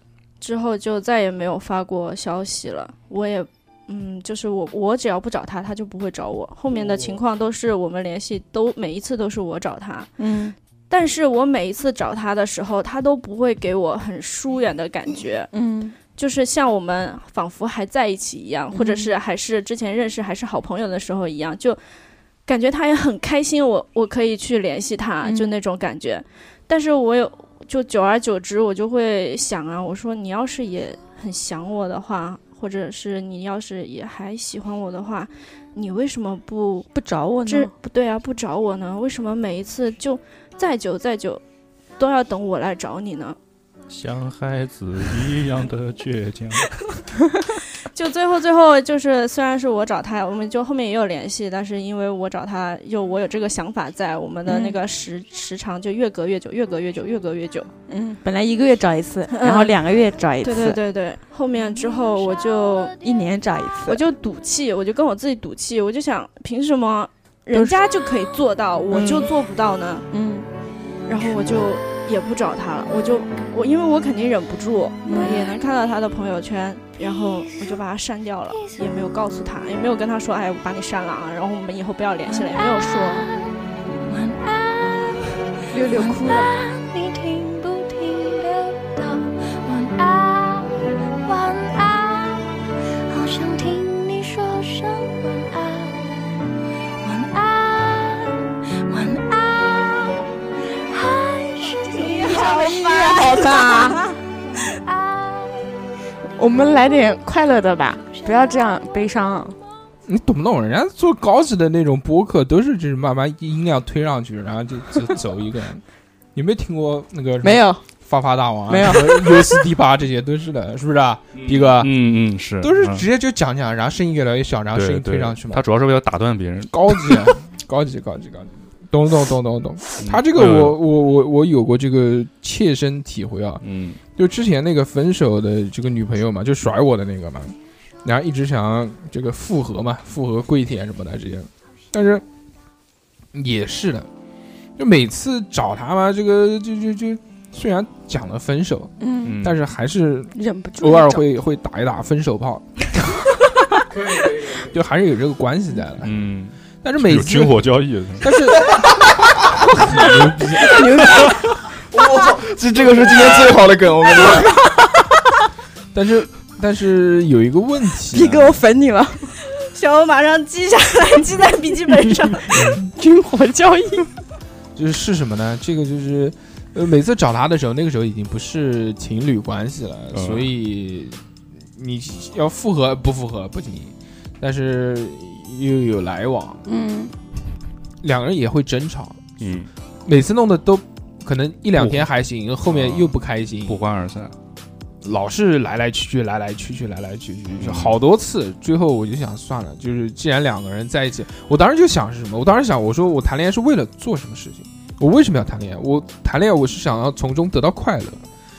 之后就再也没有发过消息了。我也，嗯，就是我我只要不找他，他就不会找我。后面的情况都是我们联系，都每一次都是我找他，嗯但是我每一次找他的时候，他都不会给我很疏远的感觉，嗯就是像我们仿佛还在一起一样，或者嗯是还是之前认识还是好朋友的时候一样，就感觉他也很开心，我我可以去联系他，嗯就那种感觉。但是我有，就久而久之，我就会想啊，我说你要是也很想我的话，或者是你要是也还喜欢我的话，你为什么不不找我这呢？不对啊，不找我呢？为什么每一次就再久再久都要等我来找你呢？ 像孩子一样的倔强。就最后最后就是，虽然是我找他，我们就后面也有联系，但是因为我找他，就我有这个想法在，我们的那个时、时长就越隔越久，越隔越久，越隔越久。嗯，本来一个月找一次，然后两个月找一次，嗯对对对对，后面之后我 就一年找一次。我就赌气，我就跟我自己赌气，我就想凭什么人家就可以做到，我就做不到呢？嗯，然后我就也不找他了，我就我因为我肯定忍不住，嗯也能看到他的朋友圈，然后我就把他删掉了，也没有告诉他，也没有跟他说，哎，我把你删了啊，然后我们以后不要联系了，也没有说。嗯晚安，六六哭晚了，安，你听不听得到？晚安，晚安，好想听你说声晚安，晚安，晚安，还是你好烦， 好吧，晚安。我们来点快乐的吧，不要这样悲伤。啊你懂不懂？人家做高级的那种播客都是就是慢慢音量推上去，然后就就走一个 人。有没有听过那个什么没有，发发大王啊、没有什么 U 四 D 八这些都是 的，是不是啊？逼哥嗯嗯是，都是嗯直接就讲讲，然后声音越来越小，然后声对音推对上去嘛他。主要是为了打断别人。高级，啊 高级，高级，高级，懂懂懂懂懂。他这个嗯我我我我有过这个切身体会啊，嗯就之前那个分手的这个女朋友嘛，就甩我的那个嘛，然后一直想这个复合嘛，复合跪舔什么的这些，但是也是的，就每次找他嘛，这个就就就虽然讲了分手，嗯，嗯，但是还是忍不住偶尔会会打一打分手炮， 就还是有这个关系在的。嗯，但是每有次军火交易，但是 这这个是今天最好的梗，我跟你说。但是但是有一个问题、啊，皮哥，我粉你了， 小欧马上记下来，记在笔记 本上。军火交易。就是是什么呢？这个就是，呃，每次找他的时候，那个时候已经不是情侣关系了，嗯所以你要复合不复合不行，但是又有来往，嗯，两个人也会争吵，嗯，每次弄的都可能一两天还行，后面又不开心，不欢而散。老是来来去去，来来去去，来来去去，就嗯好多次。最后我就想算了，就是既然两个人在一起，我当时就想是什么？我当时想，我说我谈恋爱是为了做什么事情？我为什么要谈恋爱？我谈恋爱我是想要从中得到快乐。